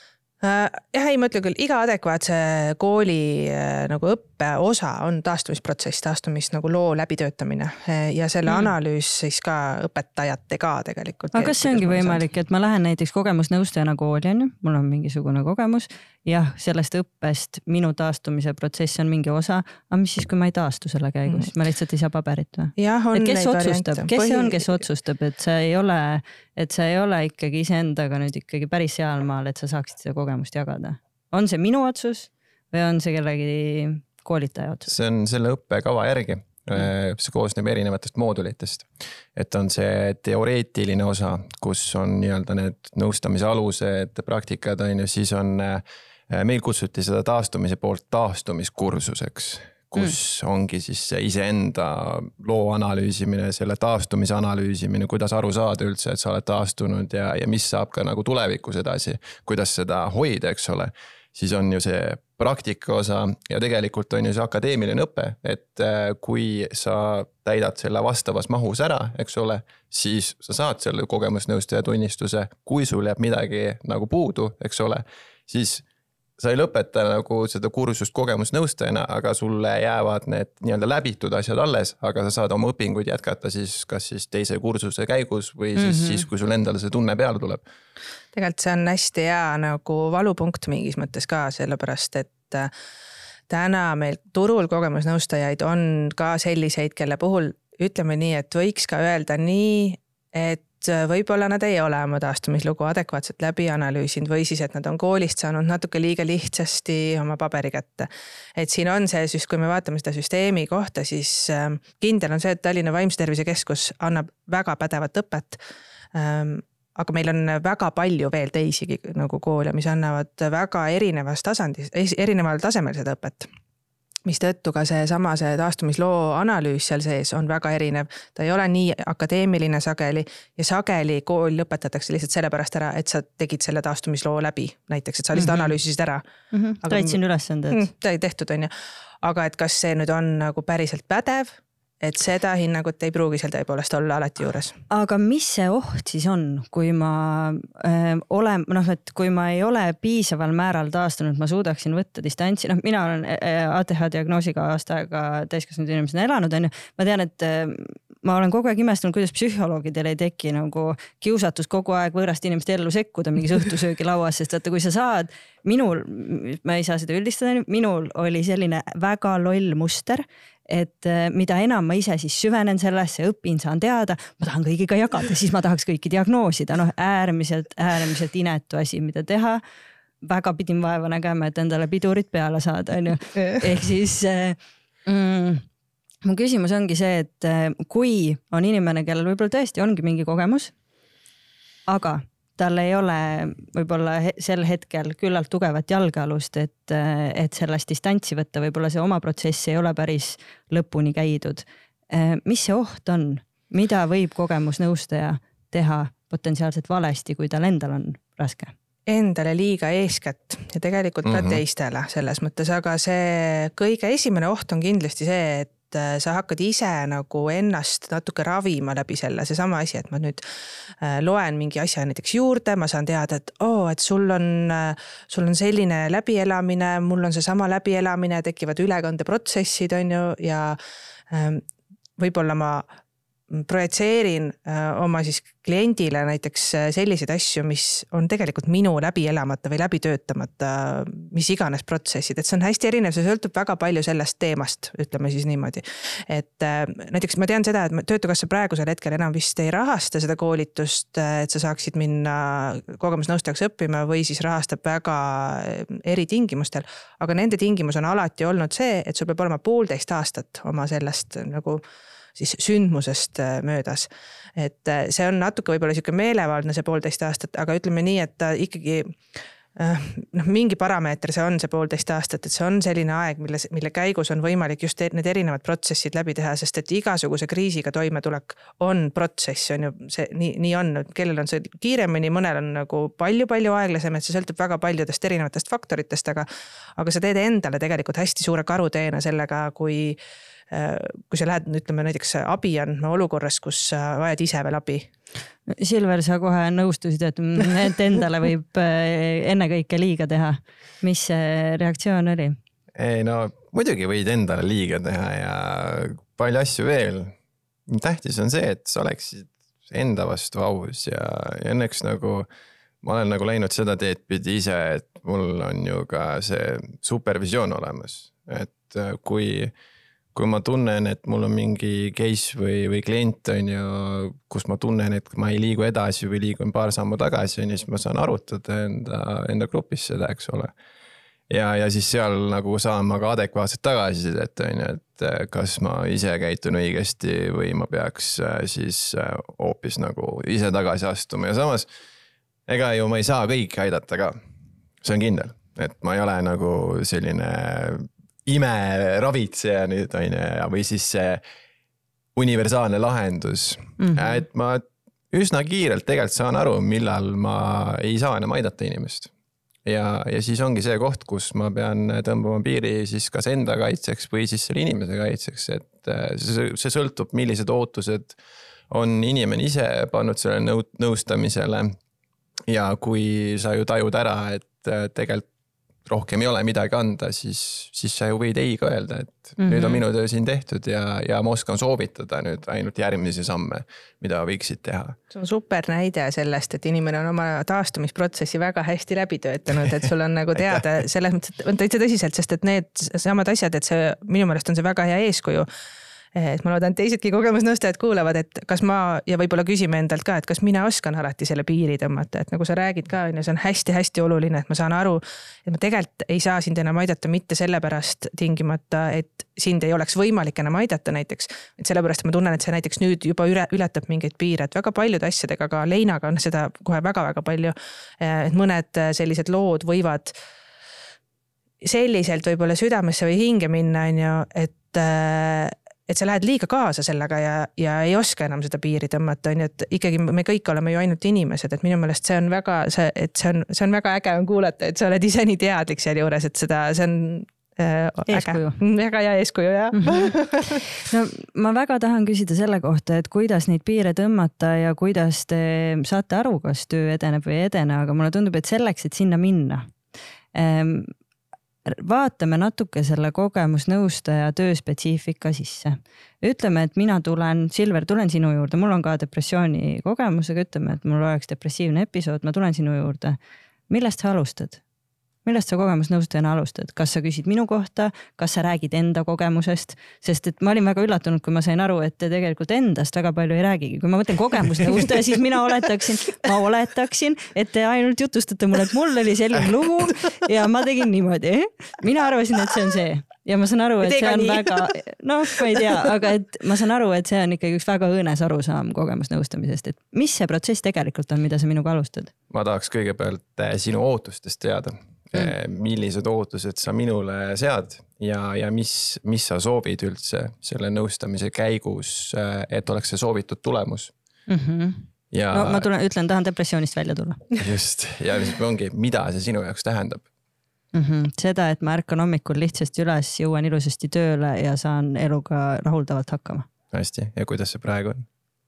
jah, ei, ma ütlen küll, iga adekvaatse kooli äh, nagu õppe osa on taastumisprotsess, taastumis nagu loo läbitöötamine äh, ja selle mm. analüüs siis ka õpetajatega tegelikult. aga kas see ongi võimalik, et ma lähen näiteks kogemusnõustajana kooli on ju, mul on mingisugune kogemus jah, sellest õppest minu taastumise protsess on mingi osa, aga mis siis, kui ma ei taastu selle käigus mm., ma lihtsalt ei saa paberit või? kes otsustab, kes Põhi... see on, kes otsustab, et sa ei ole, et sa ei ole ikkagi iseendaga nüüd ikkagi päris sealmaal, et sa saaksid seda kogemust jagada? on see minu otsus või on see kellegi koolitaja otsus? see on selle õppekava järgi mm. see koosneb erinevatest moodulitest. et on see teoreetiline osa, kus on nii-öelda need nõustamise alused, praktikad on ju, siis on äh, Äh, meil kutsuti seda taastumise poolt taastumiskursuseks, kus mm. ongi siis see iseenda loo analüüsimine, selle taastumise analüüsimine, kuidas aru saada üldse, et sa oled taastunud ja, ja mis saab ka nagu tulevikus edasi, kuidas seda hoida, eks ole. siis on ju see praktika osa ja tegelikult on ju see akadeemiline õpe, et äh, kui sa täidad selle vastavas mahus ära, eks ole, siis sa saad selle kogemusnõustaja tunnistuse, kui sul jääb midagi nagu puudu, eks ole, siis sa ei lõpeta nagu seda kursust kogemusnõustajana, aga sulle jäävad need nii-öelda läbitud asjad alles, aga sa saad oma õpinguid jätkata siis kas siis teise kursuse käigus või siis mm, -hmm. siis kui sul endal see tunne peale tuleb. tegelikult see on hästi hea nagu valupunkt mingis mõttes ka, sellepärast et äh, täna meil turul kogemusnõustajaid on ka selliseid, kelle puhul ütleme nii, et võiks ka öelda nii, et Äh, võib-olla nad ei ole oma taastumislugu adekvaatselt läbi analüüsinud või siis, et nad on koolist saanud natuke liiga lihtsasti oma paberi kätte. et siin on see siis, kui me vaatame seda süsteemi kohta, siis ähm, kindel on see, et Tallinna Vaimse Tervise Keskus annab väga pädevat õpet ähm, aga meil on väga palju veel teisigi nagu koole, mis annavad väga erinevas tasandis, erineval tasemel seda õpet mistõttu ka seesama, see taastumisloo analüüs seal sees on väga erinev. ta ei ole nii akadeemiline sageli ja sageli kool lõpetatakse lihtsalt sellepärast ära, et sa tegid selle taastumisloo läbi, näiteks, et sa lihtsalt mm -hmm. analüüsisid ära mm. -hmm. täitsin ülesanded mm,. tehtud, on ju. aga et kas see nüüd on nagu päriselt pädev et seda hinnangut ei pruugi seal tõepoolest olla alati juures. aga mis see oht siis on, kui ma äh, olen, noh, et kui ma ei ole piisaval määral taastunud, ma suudaksin võtta distantsi, noh, mina olen äh, ATH diagnoosiga aasta aega täiskasvanud inimesena elanud, on ju. ma tean, et äh, ma olen kogu aeg imestanud, kuidas psühholoogidel ei teki nagu kiusatus kogu aeg võõraste inimeste ellu sekkuda mingis õhtusöögilauas, sest vaata, kui sa saad, minul, ma ei saa seda üldistada, minul oli selline väga loll muster, et äh, mida enam ma ise siis süvenen sellesse, õpin, saan teada, ma tahan kõigiga jagada, siis ma tahaks kõiki diagnoosida, noh äärmiselt, äärmiselt inetu asi, mida teha. väga pidin vaeva nägema, et endale pidurit peale saada, onju. ehk siis äh, mm, mu küsimus ongi see, et äh, kui on inimene, kellel võib-olla tõesti ongi mingi kogemus, aga tal ei ole võib-olla sel hetkel küllalt tugevat jalgealust, et, et sellest distantsi võtta, võib-olla see oma protsess ei ole päris lõpuni käidud. mis see oht on, mida võib kogemusnõustaja teha potentsiaalselt valesti, kui tal endal on raske? Endale liiga eeskätt ja tegelikult ka mm -hmm. teistele selles mõttes, aga see kõige esimene oht on kindlasti see, et äh, sa hakkad ise nagu ennast natuke ravima läbi selle, seesama asi, et ma nüüd äh, loen mingi asja näiteks juurde, ma saan teada, et oo oh,, et sul on, sul on selline läbielamine, mul on seesama läbielamine, tekivad ülekandeprotsessid, on ju, ja ähm, võib-olla ma projitseerin äh, oma siis kliendile näiteks äh, selliseid asju, mis on tegelikult minu läbi elamata või läbi töötamata, mis iganes protsessid, et see on hästi erinev, see sõltub väga palju sellest teemast, ütleme siis niimoodi. et äh, näiteks ma tean seda, et Töötukassa praegusel hetkel enam vist ei rahasta seda koolitust, et sa saaksid minna kogemusnõustajaks õppima või siis rahastab väga eritingimustel. aga nende tingimus on alati olnud see, et sul peab olema poolteist aastat oma sellest nagu siis sündmusest äh, möödas. et äh, see on natuke võib-olla sihuke meelevaldne, see poolteist aastat, aga ütleme nii, et ta ikkagi äh, noh, mingi parameeter see on, see poolteist aastat, et see on selline aeg, milles, mille käigus on võimalik just need erinevad protsessid läbi teha, sest et igasuguse kriisiga toimetulek on protsess, on ju, see nii, nii on, kellel on see kiiremini, mõnel on nagu palju-palju aeglasem, et see sõltub väga paljudest erinevatest faktoritest, aga aga sa teed endale tegelikult hästi suure karuteene sellega, kui kui sa lähed, ütleme näiteks abi andma olukorras, kus sa vajad ise veel abi. Silver, sa kohe nõustusid, et, et endale võib äh, ennekõike liiga teha. mis see reaktsioon oli? ei no muidugi võid endale liiga teha ja palju asju veel. tähtis on see, et sa oleksid enda vastu aus ja, ja õnneks nagu ma olen nagu läinud seda teed pidi ise, et mul on ju ka see supervisioon olemas, et äh, kui ma tunnen, et mul on mingi case või, või klient on ju, kus ma tunnen, et ma ei liigu edasi või liigun paar sammu tagasi, on ju, siis ma saan arutada enda, enda grupis seda, eks ole. ja, ja siis seal nagu saan ma ka adekvaatset tagasisidet, on ju, et eh, kas ma ise käitun õigesti või ma peaks eh, siis eh, hoopis nagu ise tagasi astuma ja samas. ega ju ma ei saa kõiki aidata ka, see on kindel, et ma ei ole nagu selline imeravitseja nüüd on ju, või siis see universaalne lahendus mm, -hmm. et ma üsna kiirelt tegelikult saan aru, millal ma ei saa enam aidata inimest. ja, ja siis ongi see koht, kus ma pean tõmbama piiri siis kas enda kaitseks või siis selle inimese kaitseks, et äh, see, see sõltub, millised ootused on inimene ise pannud sellele nõu-, nõustamisele. ja kui sa ju tajud ära, et äh, tegelikult rohkem ei ole midagi anda, siis, siis sa ju võid ei ka öelda, et mm -hmm. nüüd on minu töö siin tehtud ja, ja ma oskan soovitada nüüd ainult järgmisi samme, mida võiksid teha. see on super näide sellest, et inimene on oma taastumisprotsessi väga hästi läbi töötanud, et sul on nagu teada selles mõttes, et on täitsa tõsiselt, sest et need samad asjad, et see minu meelest on see väga hea eeskuju et ma loodan, et teisedki kogemusnõustajad kuulavad, et kas ma ja võib-olla küsime endalt ka, et kas mina oskan alati selle piiri tõmmata, et nagu sa räägid ka, on ju, see on hästi-hästi oluline, et ma saan aru, et ma tegelikult ei saa sind enam aidata mitte sellepärast tingimata, et sind ei oleks võimalik enam aidata näiteks. et sellepärast, et ma tunnen, et see näiteks nüüd juba üle, ületab mingeid piire, et väga paljude asjadega, ka Leinaga on seda kohe väga-väga palju. et mõned sellised lood võivad selliselt võib-olla südamesse või hinge minna, on ju, et et sa lähed liiga kaasa sellega ja, ja ei oska enam seda piiri tõmmata, on ju, et ikkagi me kõik oleme ju ainult inimesed, et minu meelest see on väga, see, et see on, see on väga äge on kuulata, et sa oled ise nii teadlik sealjuures, et seda, see on äh, eeskuju. väga hea eeskuju jah mm. -hmm. no ma väga tahan küsida selle kohta, et kuidas neid piire tõmmata ja kuidas te saate aru, kas töö edeneb või ei edene, aga mulle tundub, et selleks, et sinna minna ähm, vaatame natuke selle kogemusnõustaja tööspetsiifika sisse. ütleme, et mina tulen, Silver, tulen sinu juurde, mul on ka depressiooni kogemusega, ütleme, et mul oleks depressiivne episood, ma tulen sinu juurde. millest sa alustad? Millest sa kogemusnõustajana alustad, kas sa küsid minu kohta, kas sa räägid enda kogemusest, sest et ma olin väga üllatunud, kui ma sain aru, et te tegelikult endast väga palju ei räägigi, kui ma mõtlen kogemusnõustaja, siis mina oletaksin, ma oletaksin, et te ainult jutustate mulle, et mul oli selline lugu ja ma tegin niimoodi. mina arvasin, et see on see. Ja ma saan aru, et see on väga, noh, ma ei tea, aga et ma saan aru, et see on ikkagi üks väga õõnes arusaam kogemusnõustamisest, et mis see protsess tegelikult on, mida sa minuga alustad? ma tahaks kõigepealt sinu ootustest teada mm., eh, millised ootused sa minule sead ja, ja mis, mis sa soovid üldse selle nõustamise käigus, eh, et oleks see soovitud tulemus mm. -hmm. ja. no ma tulen, ütlen, tahan depressioonist välja tulla. just ja siis ongi, mida see sinu jaoks tähendab. mm. -hmm. seda, et ma ärkan hommikul lihtsasti üles, jõuan ilusasti tööle ja saan eluga rahuldavalt hakkama. hästi, ja kuidas see praegu on?